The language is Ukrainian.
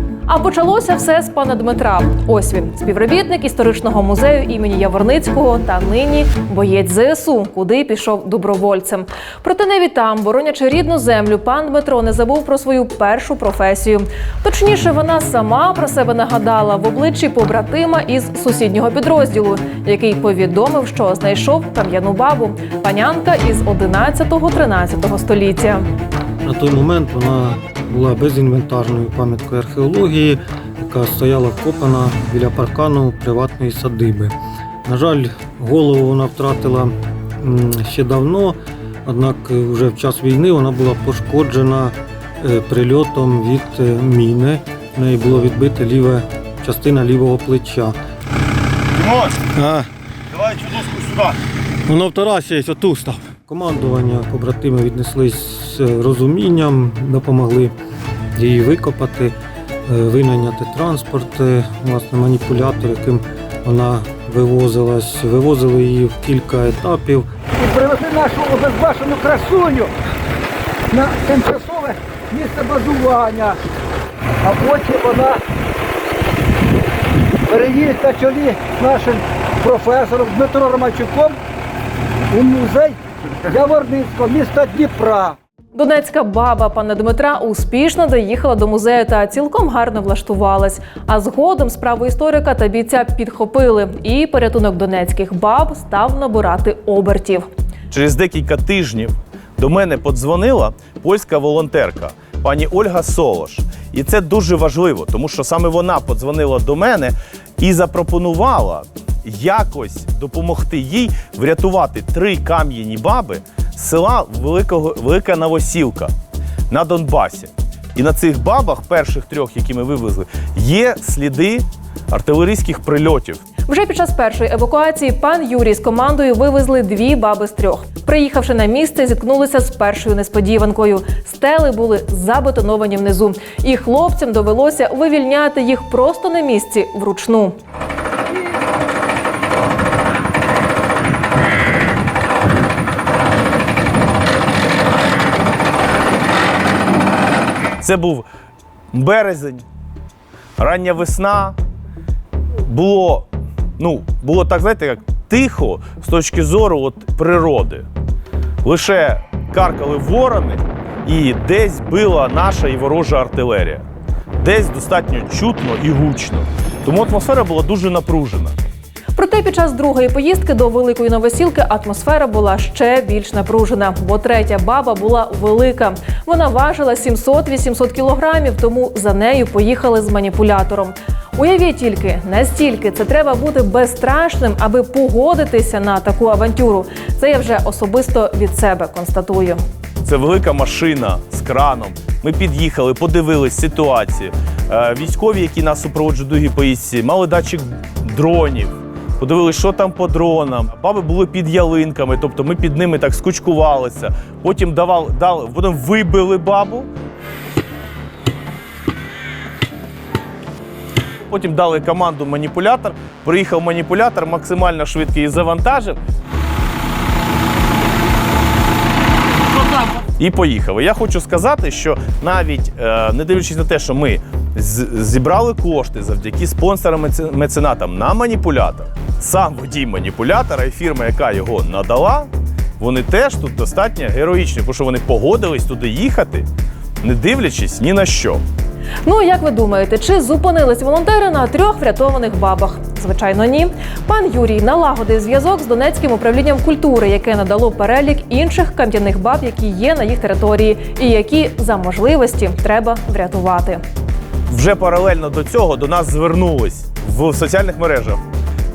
А почалося все з пана Дмитра. Ось він, співробітник історичного музею імені Яворницького та нині боєць ЗСУ, куди пішов добровольцем. Проте навіть там, боронячи рідну землю, пан Дмитро не забув про свою першу професію. Точніше, вона сама про себе нагадала в обличчі побратима із сусіднього підрозділу, який повідомив, що знайшов кам'яну бабу, панянка із 11-13 століття. На той момент вона була безінвентарною пам'яткою археології, яка стояла вкопана біля паркану приватної садиби. На жаль, голову вона втратила ще давно, однак е, вже в час війни вона була пошкоджена е, прильотом від е, міни. В неї було відбите ліве частина лівого плеча. А, давай цю доску сюди. воно в Тарасі оту став. Командування побратими віднеслись з розумінням, допомогли її викопати, е, винайняти транспорт, власне, маніпулятор, яким вона вивозилась. Вивозили її в кілька етапів. і привезли нашу обезбашену красуню на тимчасове місце базування. А потім вона переїзд на чолі нашим професором Дмитром Романчуком у музей Яворницького міста Дніпра. Донецька баба пана Дмитра успішно доїхала до музею та цілком гарно влаштувалась. А згодом справу історика та бійця підхопили, і порятунок донецьких баб став набирати обертів. Через декілька тижнів до мене подзвонила польська волонтерка пані Ольга Солош. І це дуже важливо, тому що саме вона подзвонила до мене і запропонувала якось допомогти їй врятувати три кам'яні баби села Великого, Велика Новосілка на Донбасі. І на цих бабах, перших трьох, які ми вивезли, є сліди артилерійських прильотів. Вже під час першої евакуації пан Юрій з командою вивезли дві баби з трьох. Приїхавши на місце, зіткнулися з першою несподіванкою. Стели були забетоновані внизу, і хлопцям довелося вивільняти їх просто на місці вручну. Це був березень, рання весна. Було, ну, було так, знаєте, як тихо з точки зору от, природи. Лише каркали ворони, і десь била наша і ворожа артилерія. Десь достатньо чутно і гучно. Тому атмосфера була дуже напружена. Проте під час другої поїздки до великої новосілки атмосфера була ще більш напружена, бо третя баба була велика. Вона важила 700-800 кілограмів, тому за нею поїхали з маніпулятором. Уявіть тільки, настільки це треба бути безстрашним, аби погодитися на таку авантюру. Це я вже особисто від себе констатую. Це велика машина з краном. Ми під'їхали, подивились ситуацію. Е, Військові, які нас супроводжують в другій поїздці, мали датчик дронів. Подивилися, що там по дронам. Баби були під ялинками, тобто ми під ними так скучкувалися. Потім давали, дали, потім вибили бабу. Потім дали команду маніпулятор. Приїхав маніпулятор, максимально швидкий і завантажив. І поїхали. Я хочу сказати, що навіть е, не дивлячись на те, що ми зібрали кошти завдяки спонсорам меценатам на маніпулятор, сам водій маніпулятора і фірма, яка його надала, вони теж тут достатньо героїчні, тому що вони погодились туди їхати, не дивлячись ні на що. Ну як ви думаєте, чи зупинились волонтери на трьох врятованих бабах? Звичайно, ні. Пан Юрій налагодив зв'язок з Донецьким управлінням культури, яке надало перелік інших кам'яних баб, які є на їх території, і які за можливості треба врятувати. Вже паралельно до цього до нас звернулись в соціальних мережах